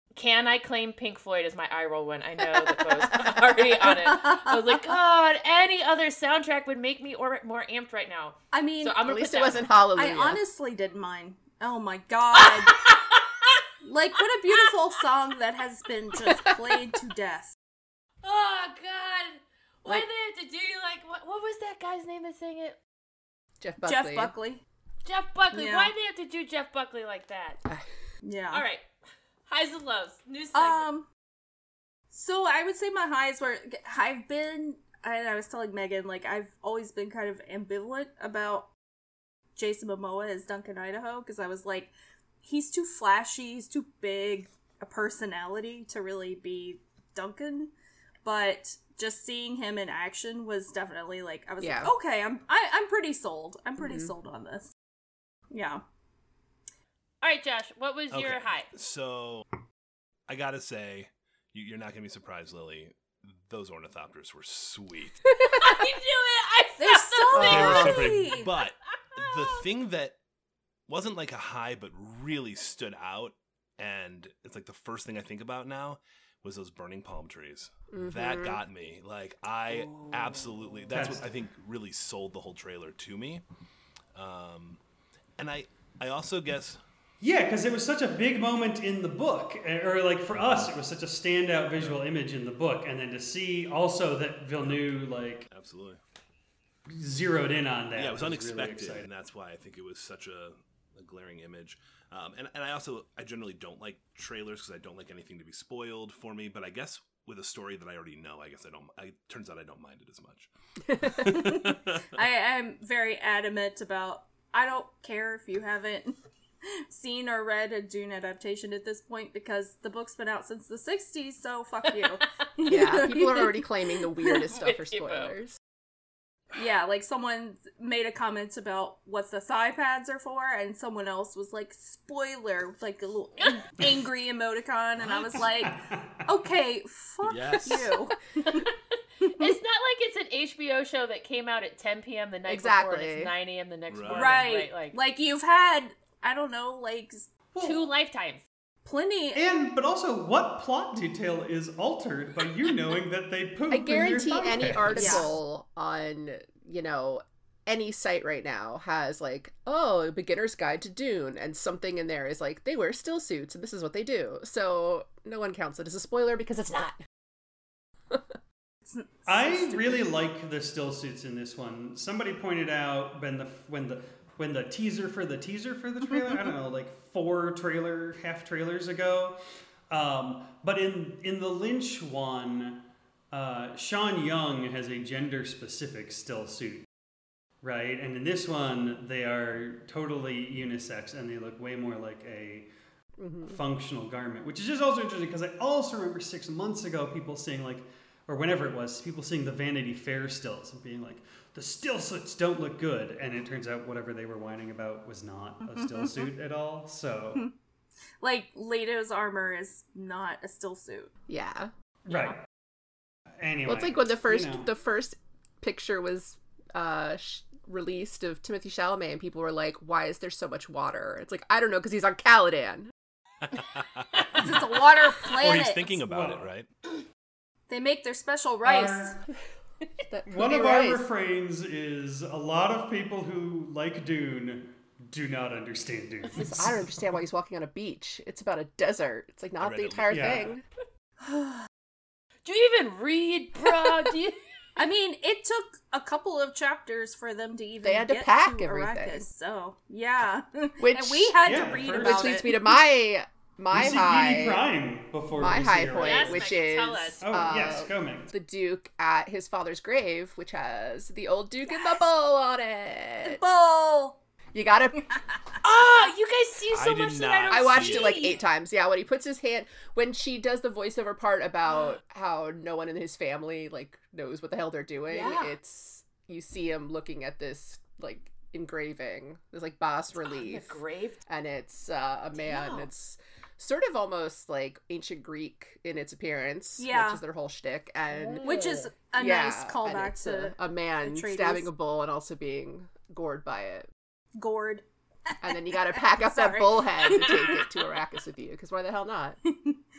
Can I claim Pink Floyd as my eye roll one? I know that Bo's already on it. I was like, God, any other soundtrack would make me or- more amped right now. I mean, So I'm gonna At least put it that- wasn't Hallelujah. I honestly did mine. Oh my god. like what a beautiful song that has been just played to death. Oh God! Why Like- did they have to do like what? What was that guy's name that sang it? Jeff Buckley. Jeff Buckley. Jeff Buckley. Yeah. Why did they have to do Jeff Buckley like that? Yeah. All right, highs and lows. New segment. Um so I would say my highs were I've been and I was telling Megan like I've always been kind of ambivalent about Jason Momoa as Duncan Idaho because I was like he's too flashy, he's too big a personality to really be Duncan, but just seeing him in action was definitely like I was Yeah. like okay, I'm I, I'm pretty sold. I'm pretty Mhm. sold on this. Yeah. All right, Josh. What was your Okay. high? So I gotta say, you, you're not gonna be surprised, Lily. Those ornithopters were sweet. I knew it. I They're saw so the They thing. were so Really? pretty. But the thing that wasn't like a high, but really stood out, and it's like the first thing I think about now was those burning palm trees. That Mhm. got me. Like I absolutely. That's what Yes. I think really sold the whole trailer to me. Um, and I, I also guess Yeah, because it was such a big moment in the book, eh, or like for us, it was such a standout visual image in the book, and then to see also that Villeneuve like absolutely. zeroed in on that. yeah, it was, really unexpected, exciting. and that's why I think it was such a, a glaring image. Um, and and I also I generally don't like trailers because I don't like anything to be spoiled for me. But I guess with a story that I already know, I guess I don't. I, turns out I don't mind it as much. I am very adamant about. I don't care if you haven't seen or read a Dune adaptation at this point because the book's been out since the '60s. So fuck you. Yeah, people are already claiming the weirdest stuff for With you, Bo. spoilers. Yeah, like someone made a comment about what the thigh pads are for, and someone else was like, "Spoiler!" with like a little an- angry emoticon, and I was like, "Okay, fuck Yes. you." It's not like it's an HBO show that came out at 10 p.m. the night before and Exactly. it's 9 a.m. the next Right. morning. Right, Like, like, you've had, I don't know, like s- Well, two lifetimes. plenty. And but also, what plot detail is altered by you knowing that they poop? I in their guarantee thigh any pads? article on, you know, any site right now has like, oh, beginner's guide to Dune, and something in there is like, they wear still suits and this is what they do. So no one counts it as a spoiler because it's not. It's- it's I stupid. really like the still suits in this one. Somebody pointed out when the when the when the teaser for the teaser for the trailer, I don't know, like four trailer half trailers ago. Um, but in in the Lynch one, uh, Sean Young has a gender specific still suit, right? And in this one, they are totally unisex and they look way more like a Mm-hmm. functional garment, which is just also interesting because I also remember six months ago people seeing like, or whenever it was, people seeing the Vanity Fair stills and being like, the still suits don't look good, and it turns out whatever they were whining about was not a still suit at all. So like Leto's armor is not a still suit. Yeah. right. Anyway, Well, it's like when the first know. the first picture was uh sh- released of Timothy Chalamet, and people were like, "Why is there so much water?" It's like I don't know because he's on Caladan. It's just a water or planet. he's thinking about it, Wow. right? They make their special rice. Our- That could one be of right. our refrains is a lot of people who like Dune do not understand Dune. It's- I don't understand why he's walking on a beach. It's about a desert. It's like not read the it. entire Yeah. thing. Do you even read, bro? Do you? I mean, it took a couple of chapters for them to even They had to get pack to everything. Arrakis, so yeah, Which- and we had Yeah, to the read first- about Which leads it. me to my my we see PD high E Prime before my we high see point, Arrakis. Yes, which Megan, is tell us. Oh uh, yes, go Megan. the Duke at his father's grave, which has the old Duke and the bowl on it. Bull. You gotta. Ah, Oh, you guys see I so did much that not I don't I watched see. it like eight times. Yeah, when he puts his hand, when she does the voiceover part about how no one in his family like knows what the hell they're doing. Yeah. It's you see him looking at this like engraving, this like bas On the relief, grave. and it's uh, a man. Damn. It's sort of almost like ancient Greek in its appearance, Yeah. which is their whole shtick, and Which is a nice and callback it's to a, a man Atreides. stabbing a bull and also being gored by it. Gord. And then you got to pack up that Sorry. bull head to take it to Arrakis with you, because why the hell not?